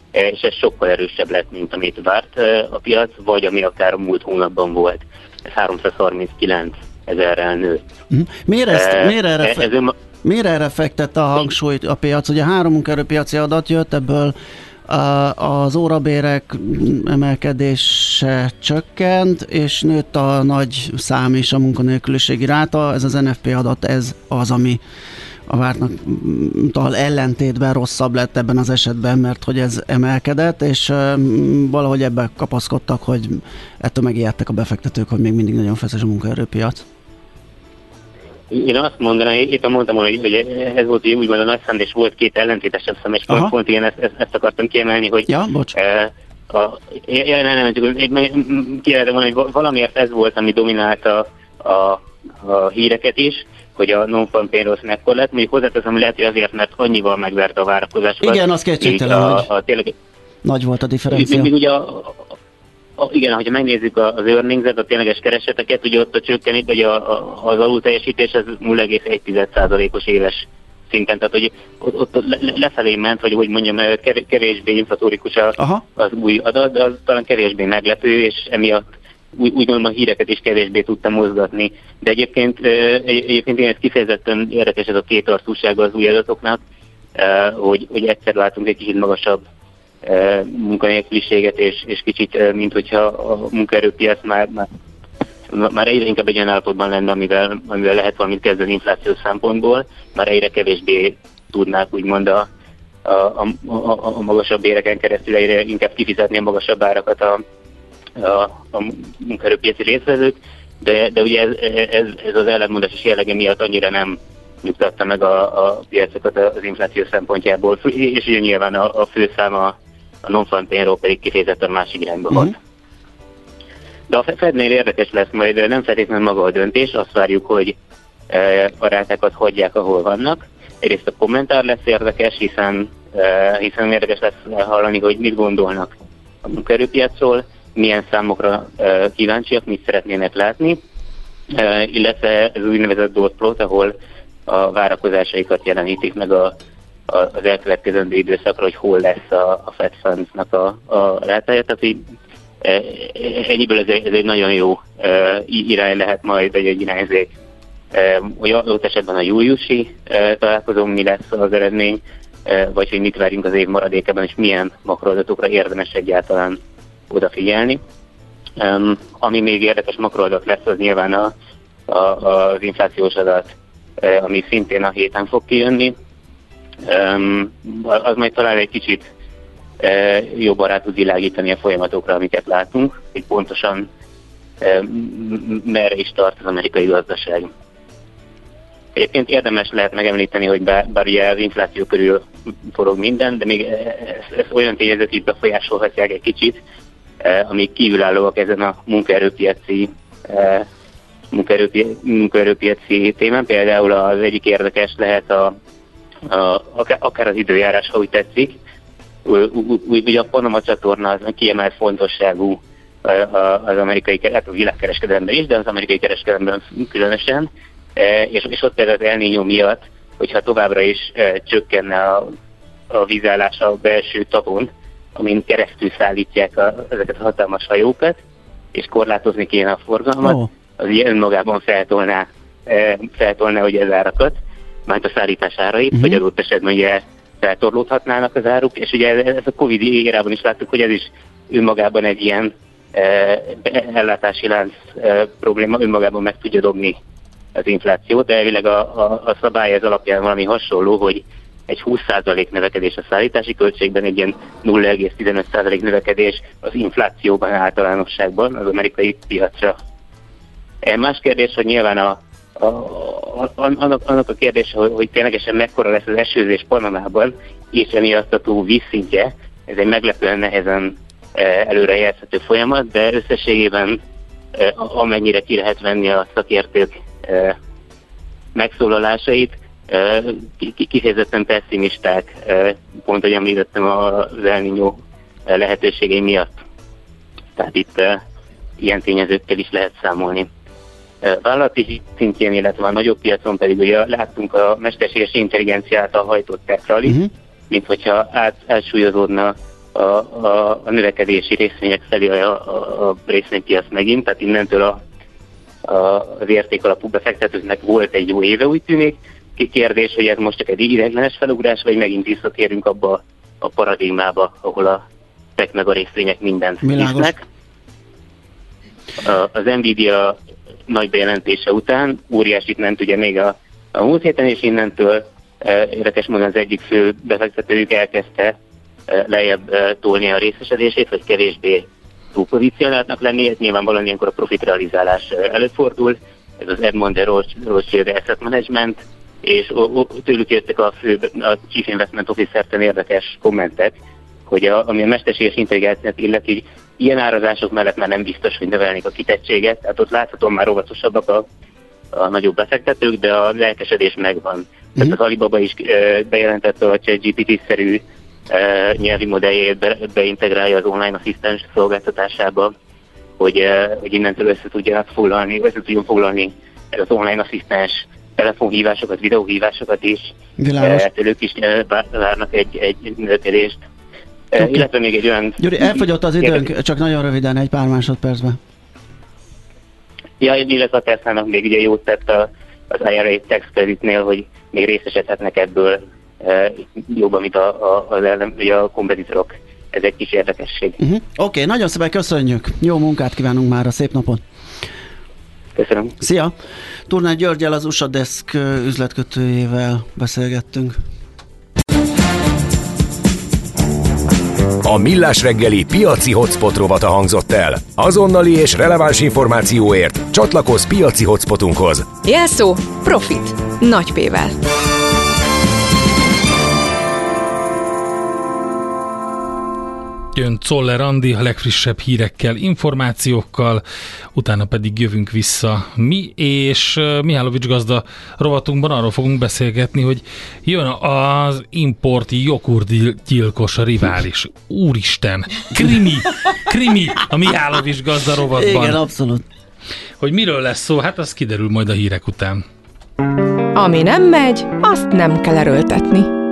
és ez sokkal erősebb lett, mint amit várt e, a piac, vagy ami akár a múlt hónapban volt. Ez 339 ezerrel nőtt. Mhm. Miért, ezt, e, miért, erre, ez, ez ön... miért erre fektette a hangsúlyt a piac? Ugye három munkaerőpiaci adat jött, ebből az órabérek emelkedése csökkent, és nőtt a nagy szám és a munkanélküliségi ráta. Ez az NFP adat, ez az, ami a vártnak tal ellentétben rosszabb lett ebben az esetben, mert hogy ez emelkedett, és valahogy ebbe kapaszkodtak, hogy ettől megijedtek a befektetők, hogy még mindig nagyon feszes a munkaerőpiac. Én azt mondanám, itt mondtam, hogy, hogy ez volt úgy úgymond a nagy szám, és volt két ellentétesebb szám, és Aha. pont ilyen ezt, ezt, ezt akartam kiemelni, hogy ja, bocs. E, a, csak kijelzem volna, hogy valamiért ez volt, ami dominálta a, a híreket is, hogy a non-farm payrolls mekkor lett. Mondjuk hozzáteszem, lehet, hogy azért, mert annyival megverte a várakozásokat. Igen, az kétségtelen, a, a, tényleg, nagy volt a differencia. Még, még ugye a, a, igen, hogyha megnézzük az earnings a tényleges kereseteket, ugye ott a csökkenés, vagy a, a, az alulteljesítés, ez 0,1%-os éves szinten, tehát hogy ott, ott lefelé ment, vagy hogy mondjam, kevésbé inflatórikus az új adat, de az talán kevésbé meglepő, és emiatt úgy, úgy a híreket is kevésbé tudta mozgatni. De egyébként, egyébként én ez kifejezetten érdekes ez a két arcúsága az új adatoknak, hogy, hogy egyszer látunk egy kicsit magasabb munkanélküliséget, és, és kicsit, mint hogyha a munkaerőpiac már, már már egyre inkább egy olyan állapotban lenne, amivel, amivel lehet valamit kezdeni inflációs szempontból, már egyre kevésbé tudnák úgymond a, a, a, a, a magasabb éreken keresztül egyre inkább kifizetni a magasabb árakat a, a, a munkaerőpiaci részvezők, de, de ugye ez, ez, ez az ellentmondásos jellege miatt annyira nem nyugtatta meg a, a piacokat az infláció szempontjából, és ugye nyilván a, a főszám a, a non-farm pedig kifejezetten másik irányba hat. Mm-hmm. De a Fednél érdekes lesz majd, nem feltétlenül maga a döntés, azt várjuk, hogy e, a rátákat hagyják, ahol vannak. Egyrészt a kommentár lesz érdekes, hiszen, e, hiszen érdekes lesz hallani, hogy mit gondolnak a munkaerőpiacról, milyen számokra kíváncsiak, mit szeretnének látni, illetve ez úgynevezett dot plot, ahol a várakozásaikat jelenítik meg a, a, az elkövetkezendő időszakra, hogy hol lesz a, a Fed Funds-nak a, a rátája. Tehát így, ennyiből ez egy, ez egy nagyon jó irány lehet majd, vagy egy irányzék. Hogy adott esetben a júliusi találkozón mi lesz az eredmény, vagy hogy mit várjunk az év maradékában, és milyen makroadatokra érdemes egyáltalán odafigyelni. Um, ami még érdekes makroadat lesz, az nyilván a, a, az inflációs adat Eh, ami szintén a héten fog kijönni. Az majd talán egy kicsit eh, jobban rá tud világítani a folyamatokra, amiket látunk, hogy pontosan merre is tart az amerikai gazdaság. Egyébként érdemes lehet megemlíteni, hogy bár, bár ugye az infláció körül forog minden, de még ezt, ezt olyan tényezők is befolyásolhatják egy kicsit, amik kívülállóak ezen a munkaerőpiaci munkaerőpiaci témán. Például az egyik érdekes lehet a, a, akár az időjárás, ha úgy tetszik. Ugye a Panama csatorna az kiemelt fontosságú az amerikai, hát a világkereskedelemben is, de az amerikai kereskedelemben különösen. És, és ott például az El Niño miatt, hogyha továbbra is csökkenne a, a vízállás a belső tapon, amin keresztül szállítják a, ezeket a hatalmas hajókat, és korlátozni kéne a forgalmat, oh az ilyen önmagában feltolná, e, feltolná hogy ez árakat, majd a szállítás árait, uh-huh. vagy adott esetben ugye feltorlódhatnának az áruk, és ugye ez a Covid érában is láttuk, hogy ez is önmagában egy ilyen eh, ellátási lánc eh, probléma, önmagában meg tudja dobni az inflációt, de elvileg a, a, a szabály ez alapján valami hasonló, hogy egy 20% növekedés a szállítási költségben, egy ilyen 0,15% növekedés az inflációban általánosságban az amerikai piacra. Más kérdés, hogy nyilván a, a, a, annak, annak a kérdése, hogy, hogy ténylegesen mekkora lesz az esőzés Panamában, és emiatt a túl vízszintje, ez egy meglepően nehezen e, előrejelzhető folyamat, de összességében e, amennyire ki lehet venni a szakértők megszólalásait, kifejezetten pessimisták, pont ahogy említettem az elnyó lehetőségei miatt. Tehát itt ilyen tényezőkkel is lehet számolni vállalati szintjén, illetve a nagyobb piacon pedig ugye láttunk a mesterséges intelligencia által hajtott techrali, uh-huh. mint hogyha át, átsúlyozódna a, a, a növekedési részvények felé a, a, a részvénypiac megint, tehát innentől a, a, az értékalapú befektetőknek volt egy jó éve, úgy tűnik. Kérdés, hogy ez most csak egy ideiglenes felugrás, vagy megint visszatérünk abba a paradigmába, ahol a tech meg a részvények mindent visznek. Az Nvidia nagy bejelentése után, óriásit ment ugye még a, a múlt héten, és innentől e, érdekes módon az egyik fő befektetőjük elkezdte e, lejjebb e, tolni a részesedését, vagy kevésbé túlpozícionáltnak lenni, ez nyilvánvalóan ilyenkor a profit realizálás előfordul, ez az Edmond de Rothschild Asset Management, és tőlük jöttek a fő, a Chief Investment Officer-ten érdekes kommentek, hogy a, ami a mesterséges intelligenciát illeti, ilyen árazások mellett már nem biztos, hogy növelnék a kitettséget, tehát ott láthatom már óvatosabbak a, a nagyobb befektetők, de a lelkesedés megvan. Mm. Tehát mhm. az Alibaba is e, bejelentette, hogy egy GPT-szerű e, nyelvi modelljét be, beintegrálja az online asszisztens szolgáltatásába, hogy, hogy innentől össze tudjanak foglalni, össze tudjon foglalni ez az online asszisztens telefonhívásokat, videóhívásokat is. Világos. Ettől ők is várnak egy, egy növekedést. Okay. Illetve még egy olyan... Gyuri, elfogyott az időnk, csak nagyon röviden, egy pár másodpercben. Ja, illetve a Tesla-nak még ugye jót tett a, az IRA tax creditnél, hogy még részesedhetnek ebből e, jobban, mint a, a, a, a kompetitorok. Ez egy kis érdekesség. Uh-huh. Oké, okay, nagyon szépen köszönjük. Jó munkát kívánunk már a szép napon. Köszönöm. Szia! Turnán Györgyel, az USA Desk üzletkötőjével beszélgettünk. A Millás reggeli piaci hotspot rovata hangzott el. Azonnali és releváns információért csatlakozz piaci hotspotunkhoz. Jelszó Profit. Nagy P-vel. Jön Czoller Andi a legfrissebb hírekkel, információkkal, utána pedig jövünk vissza mi, és Mihálovics gazda rovatunkban arról fogunk beszélgetni, hogy jön az importi gyilkos a rivális. Úristen, krimi, krimi a Mihálovics gazda rovatban. Igen, abszolút. Hogy miről lesz szó, hát az kiderül majd a hírek után. Ami nem megy, azt nem kell erőltetni.